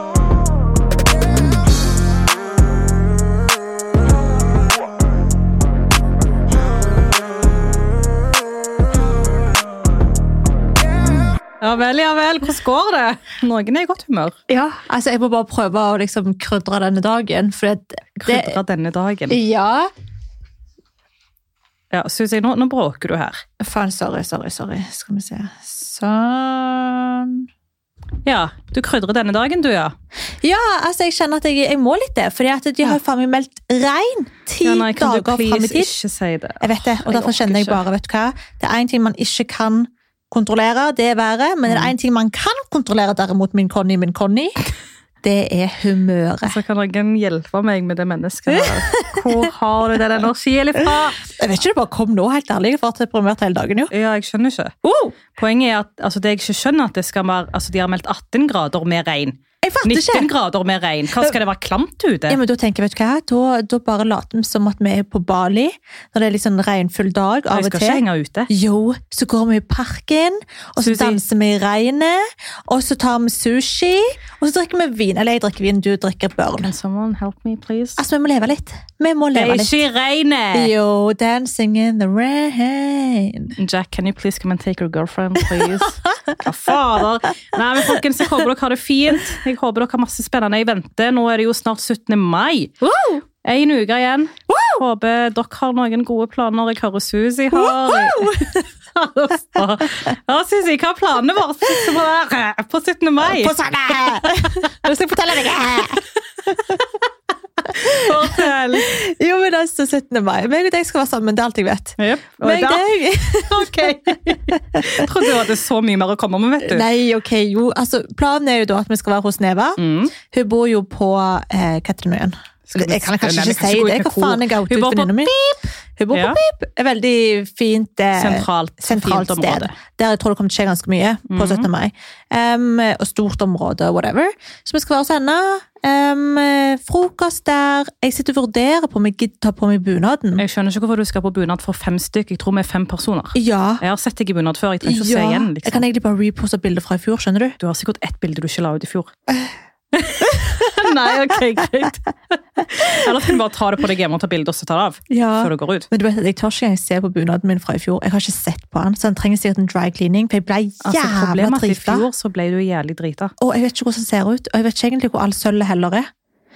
Ja vel, ja vel. Hvordan går det? Noen er i godt humør. Ja, altså Jeg må bare prøve å liksom krydre denne dagen. For det, det, Krydra denne dagen. ja. Ja, Susi, nå, nå bråker du her. Faen, sorry, sorry. sorry. Skal vi se Sånn. Ja, du krydrer denne dagen, du, ja. Ja, altså jeg kjenner at jeg, jeg må litt det. fordi at de har faen meg meldt regn ti ja nei, kan du dager fram please i tid. ikke si det? Jeg vet det, og Jeg derfor orker kjenner jeg ikke. bare, vet du hva, det er en ting man ikke kan kontrollere, det er været, men det er en ting man kan kontrollere derimot, min Conny, min Conny, det er humøret. Så Altså, kan noen hjelpe meg med det mennesket her. Hvor har du den energien ifra? Jeg vet ikke, det bare kom nå, helt ærlig, for at jeg har deprimert hele dagen, jo. Ja, jeg skjønner ikke. Oh, Poenget er at altså, det jeg ikke skjønner, at det skal være altså, De har meldt 18 grader med regn. jeg fatter 19 ikke! grader med regn. Hva skal det være klamt ute? Ja, men da tenker jeg, vet du hva, da, da bare later vi som at vi er på Bali, når det er litt sånn regnfull dag av og Jeg skal ikke til. henge ute. Jo, så går vi i parken, og så Sushi. danser vi i regnet, og så tar vi sushi, og så drikker vi vin. Eller jeg drikker vin, du drikker børn. Can someone help me, please? Altså, vi må leve litt. Vi må Det leve er litt. ikke i regnet! Jo, dancing in the rain. Jack, can you please come and take your girlfriend, please? Hva fader? Nei, men folkens, jeg håper dere har det fint. Jeg håper dere har masse spennende i vente. Nå er det jo snart 17. mai. Wow! En uke igjen. Håper dere har noen gode planer. Jeg hører Susi har. Ja, Susi, hva er planene våre på der- på 17. mai? På sånn eh, Nå skal jeg fortelle deg eh. Fortell. Jo, men altså, 17. mai. Meg og deg skal være sammen, det er alt jeg vet. Jep. Og Meg da- og deg. Ok. Jeg trodde du hadde så mye mer å komme med, vet du. Nei, ok, jo. Altså, planen er jo da at vi skal være hos Neva. Mm. Hun bor jo på eh, Katrinøyen. Skal vi- Jeg kan kanskje Nei, vi ikke kan si ikke gå det. ut Hva med faen kor. er gaute Hun bor på venninna mi? Hun bor på Ja. Pip. Et veldig fint eh, Sentralt, sentralt fint sted. område. Mhm. Der jeg tror det kommer til å skje ganske mye på 17. mai. Em, og stort område, whatever. Så vi skal være hos henne. Em, frokost der. Jeg sitter og vurderer på om jeg gidder ta på meg bunaden. Jeg skjønner ikke hvorfor du skal på bunad for fem stykk. Jeg tror vi er fem personer. Ja. Jeg har sett deg i bunad før. Jeg trenger ikke å se ja. igjen. Jeg kan Liksom. egentlig bare reposte bildet fra i fjor, skjønner du. Du har sikkert ett bilde du ikke la ut i fjor. Nei, ok, greit. Eller kan du bare ta det på deg hjemme og ta bilde og så ta det av? Ja. Før du går ut. Men du vet, at Jeg tør ikke engang se på bunaden min fra i fjor. Jeg har ikke sett på den, så den trenger sikkert en dry cleaning. For jeg ble Altså, jævla problemet er at i drita. fjor så ble du jævlig drita. Og jeg vet ikke hvordan den ser ut, og jeg vet ikke egentlig hvor all sølvet heller er.